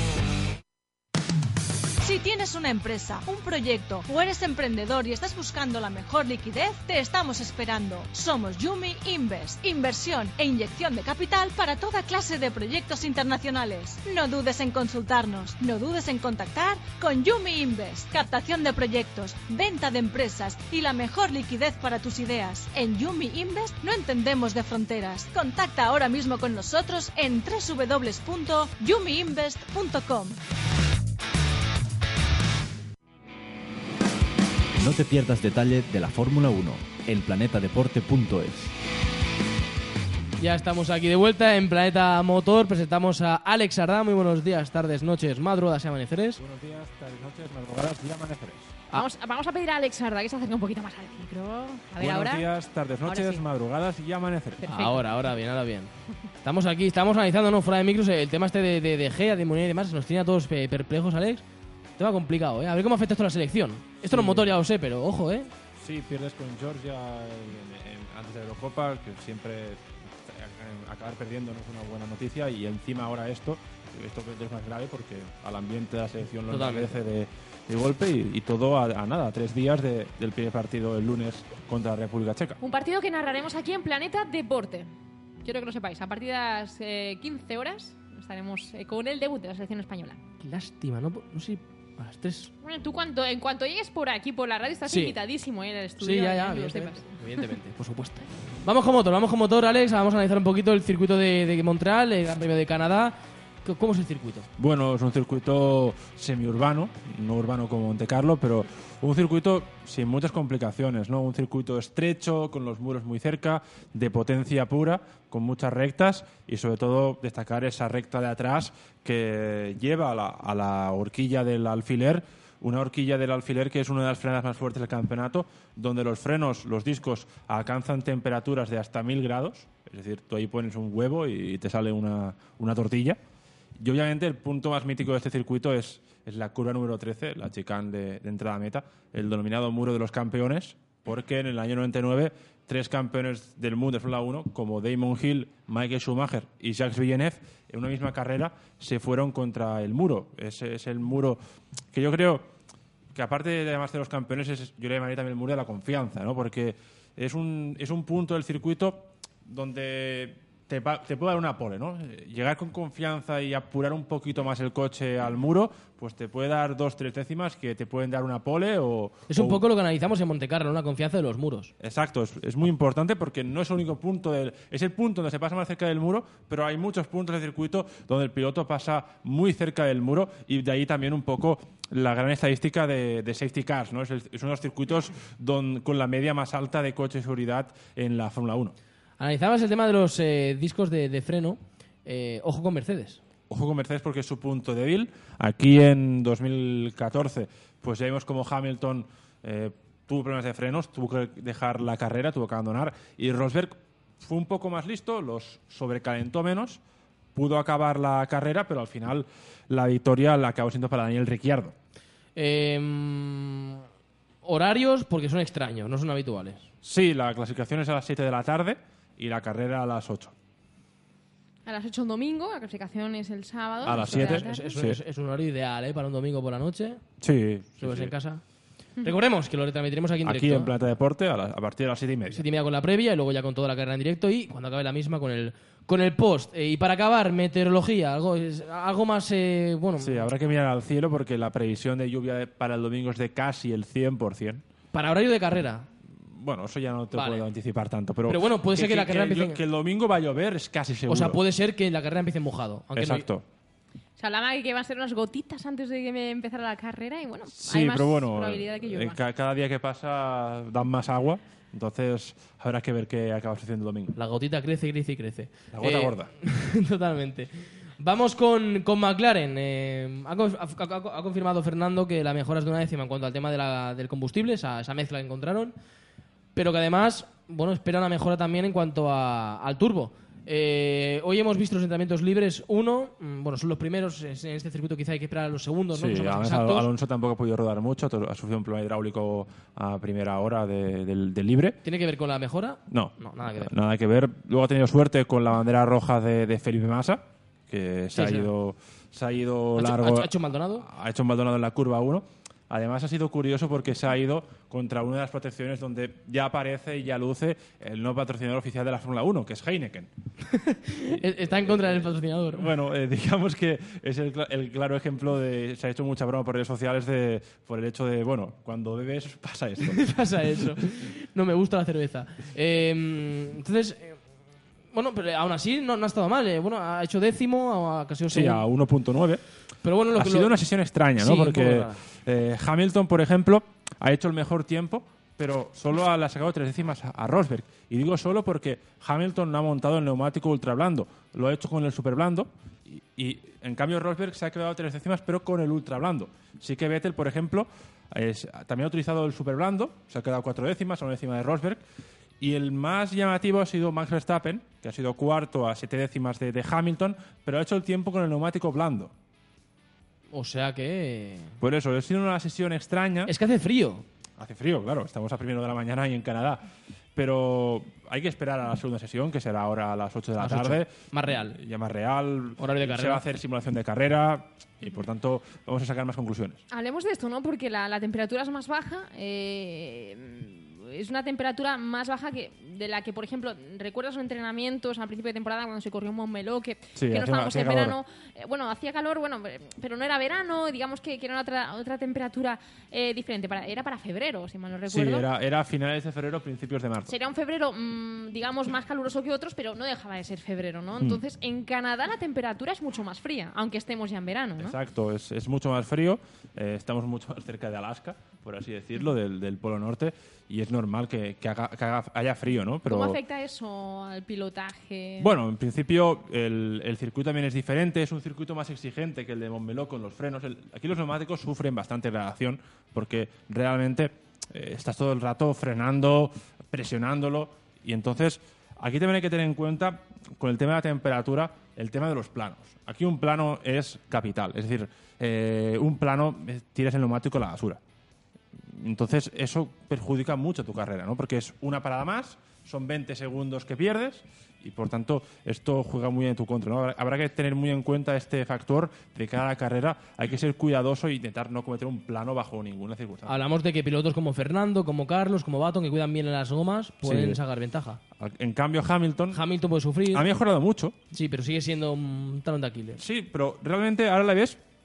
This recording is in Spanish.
Si tienes una empresa, un proyecto o eres emprendedor y estás buscando la mejor liquidez, te estamos esperando. Somos Yumi Invest, inversión e inyección de capital para toda clase de proyectos internacionales. No dudes en consultarnos, no dudes en contactar con Yumi Invest, captación de proyectos, venta de empresas y la mejor liquidez para tus ideas. En Yumi Invest no entendemos de fronteras. Contacta ahora mismo con nosotros en www.yumiinvest.com. No te pierdas detalle de la Fórmula 1 en planetadeporte.es. Ya estamos aquí de vuelta en Planeta Motor. Presentamos a Alex Ardá. Muy buenos días, tardes, noches, madrugadas y amaneceres. Buenos días, tardes, noches, madrugadas y amaneceres. ah. Vamos, vamos a pedir a Alex Arda que se acerque un poquito más al micro. A ver Buenos ahora. días, tardes, Ahora noches, sí. madrugadas y amaneceres. Perfecto. Ahora, ahora bien, ahora bien. Estamos aquí, estamos analizando, ¿no? Fuera de micros, el tema este de, de, de Gea, de Munir y demás. Nos tiene a todos eh, perplejos, Alex. Tema complicado, ¿eh? A ver cómo afecta esto a la selección. Esto no es motor, ya lo sé, pero ojo, ¿eh? Sí, pierdes con Georgia en- en- antes de la Eurocopa, que siempre eh, acabar perdiendo no es una buena noticia, y encima ahora esto, esto que es más grave porque al ambiente de la selección lo Totalmente. enardece de, de golpe y, y todo a, a nada, a tres días de- del primer partido el lunes contra la República Checa. Un partido que narraremos aquí en Planeta Deporte. Quiero que lo sepáis. A partir de las eh, 15 horas estaremos eh, con el debut de la selección española. Qué lástima, no, no sé, a las tres. Bueno, tú cuanto, en cuanto llegues por aquí, por la radio, estás Sí. invitadísimo ¿eh? en el estudio. Sí, ya, eh, que ya, lo evidentemente, sepas. evidentemente, por supuesto. Vamos con motor, vamos con motor, Alex. Vamos a analizar un poquito el circuito de, de Montreal, el Gran Premio de Canadá. C- ¿Cómo es el circuito? Bueno, es un circuito semiurbano, no urbano como Monte Carlo, pero un circuito sin muchas complicaciones, ¿no? Un circuito estrecho, con los muros muy cerca, de potencia pura, con muchas rectas y sobre todo destacar esa recta de atrás que lleva a la, a la horquilla del alfiler, una horquilla del alfiler que es una de las frenadas más fuertes del campeonato, donde los frenos, los discos, alcanzan temperaturas de hasta 1000 grados, es decir, tú ahí pones un huevo y te sale una, una tortilla. Y obviamente el punto más mítico de este circuito es, es la curva número 13, la chicane de, de entrada a meta, el denominado muro de los campeones, porque en el año 99 tres campeones del mundo de Fórmula 1, como Damon Hill, Michael Schumacher y Jacques Villeneuve, en una misma carrera se fueron contra el muro. Ese es el muro que yo creo que aparte de, además de los campeones, es- yo le llamaría también el muro de la confianza, ¿no? Porque es un, es un punto del circuito donde te, pa- te puede dar una pole, ¿no? Eh, Llegar con confianza y apurar un poquito más el coche al muro, pues te puede dar dos, tres décimas que te pueden dar una pole o... Es un o- poco lo que analizamos en Monte Carlo, ¿no? la confianza de los muros. Exacto, es, es muy importante porque no es el único punto del, es el punto donde se pasa más cerca del muro, pero hay muchos puntos del circuito donde el piloto pasa muy cerca del muro y de ahí también un poco la gran estadística de, de safety cars, ¿no? Es, el- es uno de los circuitos don- con la media más alta de coches de seguridad en la Fórmula 1. Analizabas el tema de los eh, discos de, de freno. Eh, ojo con Mercedes. Ojo con Mercedes porque es su punto débil. Aquí en 2014, pues ya vimos como Hamilton eh, tuvo problemas de frenos, tuvo que dejar la carrera, tuvo que abandonar. Y Rosberg fue un poco más listo, los sobrecalentó menos, pudo acabar la carrera, pero al final la victoria la acabó siendo para Daniel Ricciardo. Eh, horarios, porque son extraños, no son habituales. Sí, la clasificación es a las 7 de la tarde y la carrera a las 8. A las 8 un domingo, la clasificación es el sábado. A las siete de la siete. tarde. Es, es- Sí. es- es un horario ideal ¿eh? para un domingo por la noche. Sí, Si vas en casa. Recordemos que lo retransmitiremos aquí en aquí directo. en Plata Deporte a, la- a partir de las 7 y media. Siete y media con la previa y luego ya con toda la carrera en directo y cuando acabe la misma con el con el post. Eh, y para acabar, meteorología, algo, es- algo más eh, bueno Sí, habrá que mirar al cielo porque la previsión de lluvia de- para el domingo es de casi el 100%. para horario de carrera. Bueno, eso ya no te Vale. puedo anticipar tanto. Pero, Pero bueno, puede ser que la carrera el- empiece- que el domingo va a llover, es casi seguro. O sea, puede ser que la carrera empiece mojado. Aunque no- Exacto. Se hablaba que van a ser unas gotitas antes de que me empezara la carrera y bueno, hay Sí, más pero bueno, probabilidad de que eh, llueva. ca- cada día que pasa dan más agua. Entonces habrá que ver qué acaba sucediendo el domingo. La gotita crece, crece y crece. Eh, La gota gorda. Totalmente. Vamos con, con McLaren. Eh, ha, con- ha- ha- ha confirmado Fernando que la mejora es de una décima en cuanto al tema de la- del combustible, esa, esa mezcla que encontraron. Pero que además, bueno, espera una mejora también en cuanto a- al turbo. Eh, hoy hemos visto los entrenamientos libres. Uno, mm, bueno, son los primeros. es- En este circuito quizá hay que esperar a los segundos, ¿no? Que Sí, son más además, exactos. Al- Alonso tampoco ha podido rodar mucho. to- Ha sufrido un problema hidráulico a primera hora de- del- del libre. ¿Tiene que ver con la mejora? No, No, nada que ver. Nada que ver. Luego ha tenido suerte con la bandera roja de, de Felipe Massa, que Sí, se ha sí. ido, se ha ido ¿Ha hecho- largo. Ah, ha hecho Maldonado? Ha hecho un Maldonado en la curva 1. Además ha sido curioso porque se ha ido contra una de las protecciones donde ya aparece y ya luce el no patrocinador oficial de la Fórmula 1, que es Heineken. E- Está en contra del patrocinador. eh, Bueno, eh, digamos que es el, cla- el claro ejemplo de... Se ha hecho mucha broma por redes sociales de, por el hecho de, bueno, cuando bebes pasa esto. ¿Qué pasa eso? No me gusta la cerveza. Eh, entonces, eh, bueno, pero aún así no, no ha estado mal. eh. Bueno, ha hecho décimo, ha casi un Sí, a segundo. 1.9. Pero bueno, lo ha que- sido lo- una sesión extraña, Sí, ¿no? un poco Porque rara. eh, Hamilton, por ejemplo, ha hecho el mejor tiempo, pero solo ha- le ha sacado tres décimas a, a Rosberg. Y digo solo porque Hamilton no ha montado el neumático ultra blando, lo ha hecho con el super blando. Y, y, en cambio Rosberg se ha quedado tres décimas, pero con el ultra blando. Sí que Vettel, por ejemplo, es- también ha utilizado el super blando, se ha quedado cuatro décimas, a una décima de Rosberg. Y el más llamativo ha sido Max Verstappen, que ha sido cuarto a siete décimas de, de Hamilton, pero ha hecho el tiempo con el neumático blando. O sea que... Por eso, ha sido una sesión extraña. Es que hace frío. Hace frío, claro, estamos a primero de la mañana y en Canadá. Pero hay que esperar a la segunda sesión, que será ahora a las 8 de la Las ocho. tarde. Más real. Ya más real. Horario de Se carrera. va a hacer simulación de carrera y por tanto vamos a sacar más conclusiones. Hablemos de esto, ¿no? Porque la, la temperatura es más baja. eh, es una temperatura más baja que de la que, por ejemplo, recuerdas los entrenamientos al principio de temporada cuando se corrió en Montmeló, que, que Sí, hacía- no estábamos hacía en calor. verano. Eh, bueno, hacía calor, bueno, eh, pero no era verano, digamos que, que era otra, otra temperatura eh, diferente. Para, era para febrero, si mal no Sí, recuerdo. era, era a finales de febrero, principios de marzo. Sería un febrero, mm, digamos, más caluroso que otros, pero no dejaba de ser febrero, Mm. ¿no? Entonces, en Canadá la temperatura es mucho más fría, aunque estemos ya en verano, ¿no? Exacto, es, es mucho más frío, eh, estamos mucho más cerca de Alaska, por así decirlo, del, del Polo Norte, y es normal que, que haga- que haga- haya frío, ¿no? Pero, ¿Cómo afecta eso al pilotaje? Bueno, en principio el, el circuito también es diferente, es un circuito más exigente que el de Montmeló con los frenos. El- aquí los neumáticos sufren bastante gradación porque realmente eh, estás todo el rato frenando, presionándolo y entonces aquí también hay que tener en cuenta con el tema de la temperatura, el tema de los planos. Aquí un plano es capital, es decir, eh, un plano eh, tiras el neumático a la basura. Entonces, eso perjudica mucho tu carrera, ¿no? Porque es una parada más, son 20 segundos que pierdes y, por tanto, esto juega muy en tu contra, ¿no? Habrá- Habrá que tener muy en cuenta este factor de cada carrera. Hay que ser cuidadoso e intentar no cometer un plano bajo ninguna circunstancia. Hablamos de que pilotos como Fernando, como Carlos, como Baton, que cuidan bien las gomas, pueden Sí. sacar ventaja. En cambio, Hamilton Hamilton puede sufrir. ha mejorado mucho, Sí, pero sigue siendo un talón de Aquiles. sí, pero realmente ahora la ves,